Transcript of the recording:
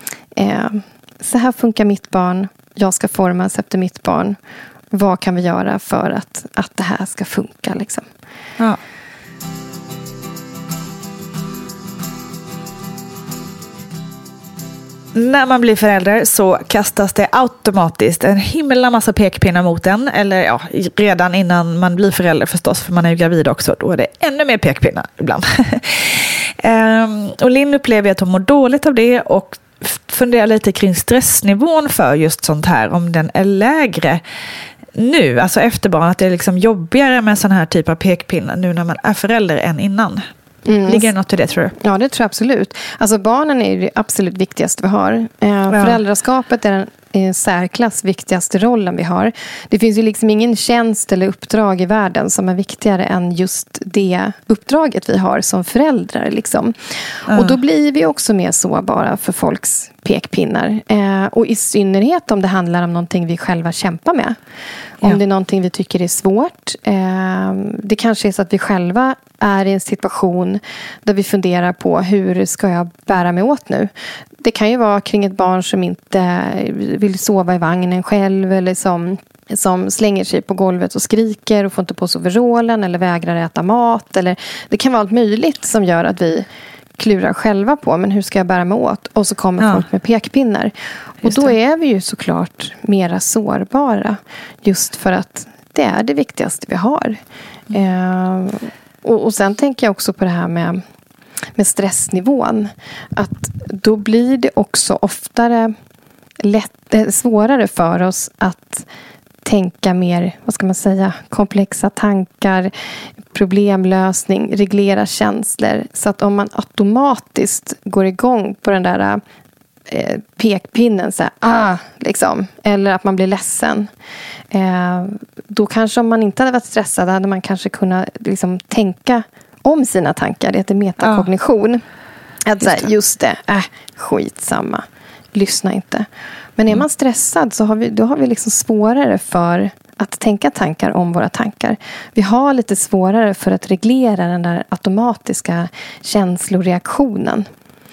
Ehm, så här funkar mitt barn. Jag ska formas efter mitt barn. Vad kan vi göra för att, att det här ska funka? Liksom? Ja. När man blir förälder så kastas det automatiskt en himla massa pekpinnar mot en. Eller ja, redan innan man blir förälder förstås, för man är ju gravid också. Då är det ännu mer pekpinnar ibland. Ehm, och Linn upplever att hon mår dåligt av det och fundera lite kring stressnivån för just sånt här, om den är lägre nu, alltså efter barn, att det är liksom jobbigare med sån här typ av pekpinnar nu när man är förälder än innan. Mm. Ligger det något i det tror du? Ja, det tror jag absolut. Alltså barnen är det absolut viktigaste vi har. Eh, ja. Föräldraskapet är den i särklass viktigaste rollen vi har. Det finns ju liksom ingen tjänst eller uppdrag i världen som är viktigare än just det uppdraget vi har som föräldrar. Liksom. Mm. Och då blir vi också mer sårbara för folks pekpinnar. Eh, och i synnerhet om det handlar om någonting vi själva kämpar med. Om ja. det är någonting vi tycker är svårt. Eh, det kanske är så att vi själva är i en situation där vi funderar på hur ska jag bära mig åt nu? Det kan ju vara kring ett barn som inte vill sova i vagnen själv eller som som slänger sig på golvet och skriker och får inte på sig overallen eller vägrar äta mat. Eller, det kan vara allt möjligt som gör att vi klurar själva på men hur ska jag bära mig åt? Och så kommer ja. folk med pekpinnar. och då är vi ju såklart mera sårbara. Just för att det är det viktigaste vi har. Mm. Eh, och, och sen tänker jag också på det här med, med stressnivån. Att då blir det också oftare lätt, eh, svårare för oss att tänka mer, vad ska man säga, komplexa tankar, problemlösning, reglera känslor. Så att om man automatiskt går igång på den där eh, eh, pekpinnen, så här, ah, liksom, eller att man blir ledsen. Eh, då kanske om man inte hade varit stressad hade man kanske kunnat liksom, tänka om sina tankar. Det heter metakognition. Ja. Att just det, just det äh, skitsamma. Lyssna inte. Men är mm. man stressad så har vi, då har vi liksom svårare för att tänka tankar om våra tankar. Vi har lite svårare för att reglera den där automatiska känsloreaktionen.